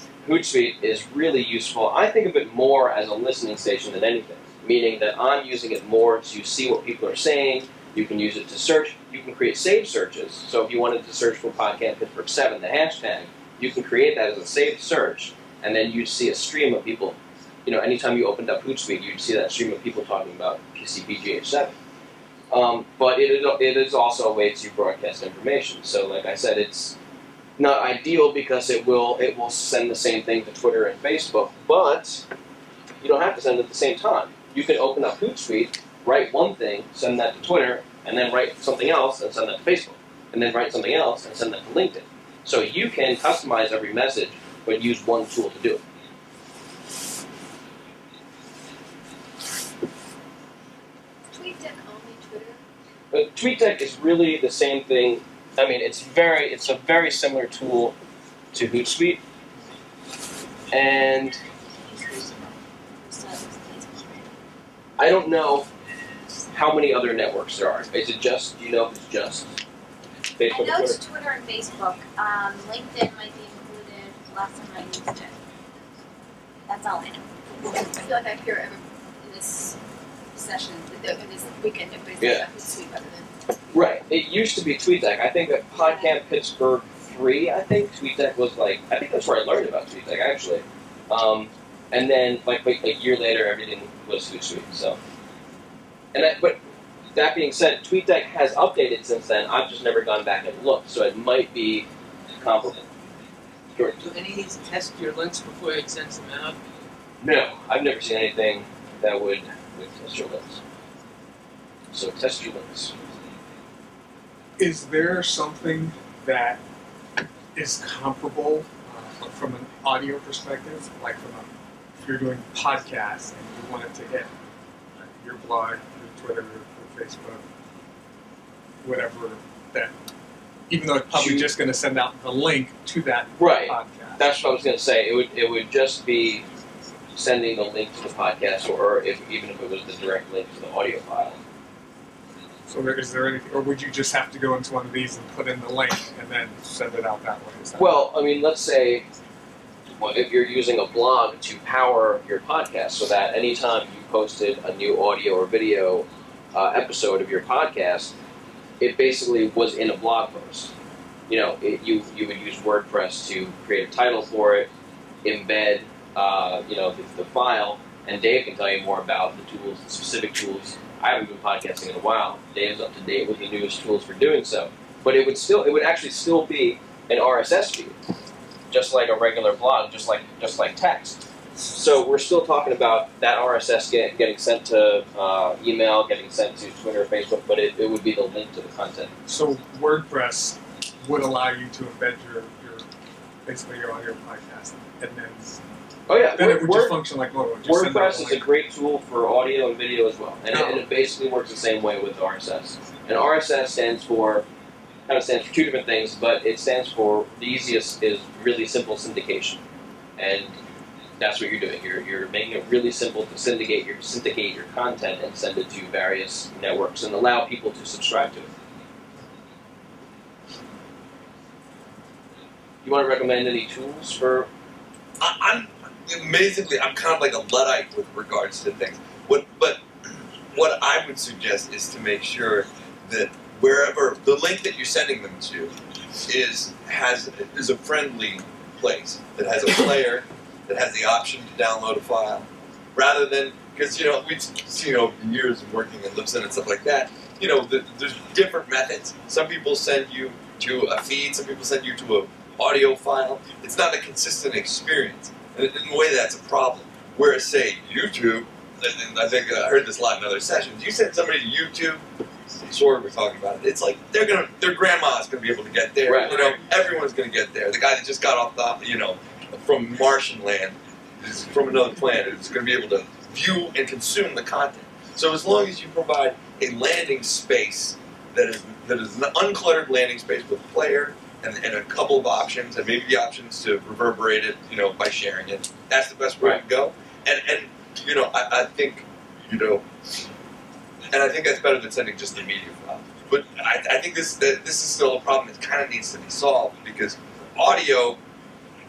Hootsuite is really useful. I think of it more as a listening station than anything, meaning that I'm using it more to see what people are saying. You can use it to search. You can create saved searches. So if you wanted to search for PodCamp Pittsburgh 7, the hashtag, you can create that as a saved search, and then you'd see a stream of people. You know, anytime you opened up Hootsuite, you'd see that stream of people talking about PCPGH7. Um, but it it is also a way to broadcast information. So, like I said, it's not ideal because it will it will send the same thing to Twitter and Facebook, but you don't have to send it at the same time. You can open up Hootsuite, write one thing, send that to Twitter, and then write something else and send that to Facebook, and then write something else and send that to LinkedIn. So you can customize every message, but use one tool to do it. TweetDeck only Twitter. But TweetDeck is really the same thing. I mean, it's very, it's a very similar tool to Hootsuite, and I don't know how many other networks there are. Is it just? Do you know if it's just I know it's Twitter? And Facebook. Um, LinkedIn might be included. Last time I used it. That's all I know. I feel like I hear every, in this session, in this weekend, everybody's Yeah. talking about Hootsuite rather than. Right. It used to be TweetDeck. I think that PodCamp Pittsburgh three. I think TweetDeck was like. I think that's where I learned about TweetDeck actually. Um, and then like, like a year later, everything was Hootsuite. So, and that, but that being said, TweetDeck has updated since then. I've just never gone back and looked, so it might be comparable. Sure. Do any of these test your links before it sends them out? No, I've never seen anything that would would test your links. So test your links. Is there something that is comparable uh, from an audio perspective, like from a, if you're doing podcasts and you want it to hit uh, your blog, your Twitter, your Facebook, whatever that even though it's probably Choose- just going to send out the link to that Right. podcast. That's what I was going to say. It would it would just be sending the link to the podcast, or if even if it was the direct link to the audio file. So there, is there anything, or would you just have to go into one of these and put in the link and then send it out that way? That Well, I mean, let's say well, if you're using a blog to power your podcast, so that anytime you posted a new audio or video uh, episode of your podcast, it basically was in a blog post. You know, it, you you would use WordPress to create a title for it, embed, uh, you know, the, the file, and Dave can tell you more about the tools, the specific tools. I haven't been podcasting in a while. Dave's up to date with the newest tools for doing so. But it would still, it would actually still be an RSS feed, just like a regular blog, just like just like text. So we're still talking about that RSS get, getting sent to uh, email, getting sent to Twitter, Facebook, but it, it would be the link to the content. So WordPress would allow you to embed your, your basically your audio podcast, and then Oh yeah, then it would Word- just function like normal. WordPress is a great tool for audio and video as well, and, it, and it basically works the same way with RSS. And RSS stands for kind of stands for two different things, but it stands for the easiest is really simple syndication, and that's what you're doing. You're, you're making it really simple to syndicate your syndicate your content and send it to various networks and allow people to subscribe to it. You want to recommend any tools for? I, I'm amazingly, I'm kind of like a luddite with regards to things. What, but what I would suggest is to make sure that wherever the link that you're sending them to is has is a friendly place that has a player that has the option to download a file, rather than because you know we've seen over the years of working in Libsyn and stuff like that. You know, the, there's different methods. Some people send you to a feed. Some people send you to a audio file. It's not a consistent experience. And in a way, that's a problem. Whereas, say, YouTube, and I think uh, I heard this a lot in other sessions. You send somebody to YouTube, Sword we're talking about it. It's like they're gonna, their grandma's gonna be able to get there. Right. You know, everyone's gonna get there. The guy that just got off the, you know, from Martian land, is from another planet, is gonna be able to view and consume the content. So as long as you provide a landing space that is that is an uncluttered landing space with a player and, and a couple of options, and maybe the options to reverberate it, you know, by sharing it. That's the best way Right. to go. And and you know, I, I think, you know, and I think that's better than sending just the media file. But I, I think this that this is still a problem that kind of needs to be solved because audio,